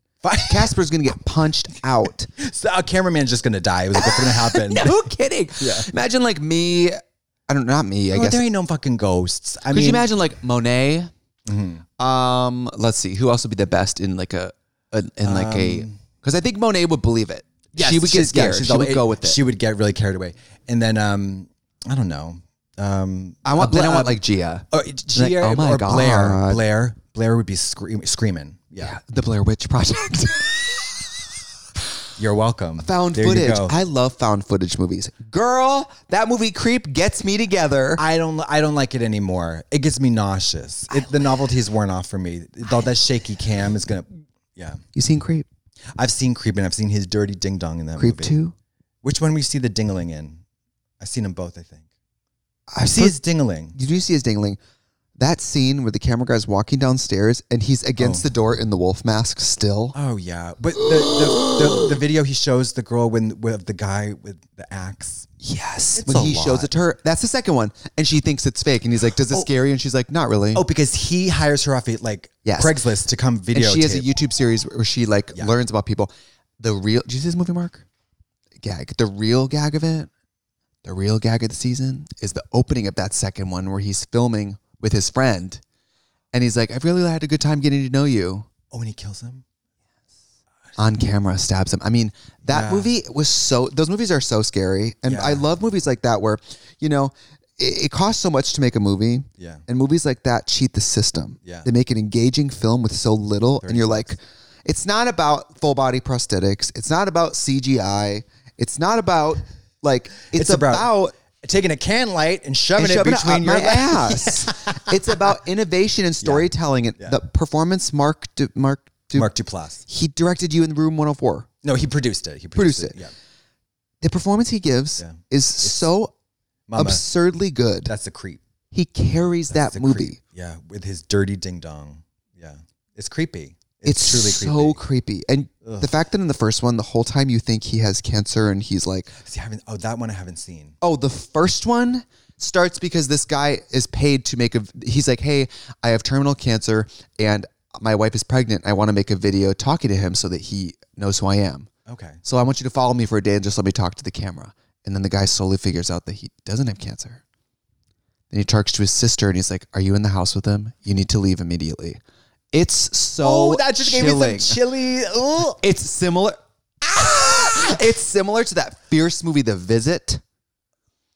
Fight. Casper's gonna get punched out. So our cameraman's just gonna die. It was like, what's gonna happen? no kidding. Imagine like me. I don't. Not me. I Oh, guess. there ain't no fucking ghosts. I Could mean, Mm-hmm. you imagine like Monet? Um, let's see. Who else would be the best in like a, a in like a? Because I think Monet would believe it. Um, Yes, she would get she's- yeah, scared. she's she always- would go with it. She would get really carried away. And then, um, I don't know. Um, I want. a uh, Then I Bla- want like Gia, or, Gia oh my or Blair. God. Blair. Blair would be scream, screaming. Yeah. the Blair Witch Project. You're welcome. found There you footage. go. I love found footage movies. Girl, that movie Creep gets me together. I don't. I don't like it anymore. It gets me nauseous. It, the novelty's worn off for me. All that shaky cam is gonna. Yeah, you seen Creep? I've seen Creep and I've seen his dirty ding dong in that Creep movie. two. Which one we see the dingaling in? I've seen them both. I think. I I see put- his dingaling. You do see his dangling. That scene where the camera guy's walking downstairs and he's against Oh. the door in the wolf mask still. Oh yeah, but the the, the, the video he shows the girl when with the guy with the axe. Yes. It's when a he shows lot. it to her. That's the second one. And she thinks it's fake. And he's like, Does it scare you? And she's like, Not really. Oh, because he hires her off of, like Yes. Craigslist to come and video. she has a YouTube series where she like Yeah. learns about people. The real did you see this movie, Mark? Gag. The real gag of it, the real gag of the season is the opening of that second one where he's filming with his friend. And he's like, I've really had a good time getting to know you. Oh, and he kills him. on camera stabs him. I mean, that Yeah. movie was so. Those movies are so scary, and Yeah. I love movies like that where, you know, it, it costs so much to make a movie, Yeah. and movies like that cheat the system. Yeah. they make an engaging film with so little, and you're like, it's not about full body prosthetics. It's not about CGI. It's not about like it's, about. taking a can light and shoving and it shoving it between up your my legs. ass. It's about innovation and storytelling and the performance. Mark, Du- Mark, Du- Mark Duplass. he directed you in Room 104. No, he produced it. He Produced produced, it. it. Yeah, the performance he gives Yeah. is so Mama, absurdly good. that's the creep. He carries That's that the movie. creep. Yeah, with his dirty ding dong. Yeah, it's creepy. It's, It's, truly so creepy. creepy. And the fact that in the first one, the whole time you think he has cancer and he's like, See, I haven't, oh, that one I haven't seen. oh, the first one starts because this guy is paid to make a, he's like, hey, I have terminal cancer and my wife is pregnant. I want to make a video talking to him so that he knows who I am. Okay. So I want you to follow me for a day and just let me talk to the camera. And then the guy slowly figures out that he doesn't have cancer. Then he talks to his sister and he's like, Are you in the house with him? You need to leave immediately. It's so Oh, chilling. chilly. Oh, It's similar. Ah! It's similar to that fierce movie, The Visit.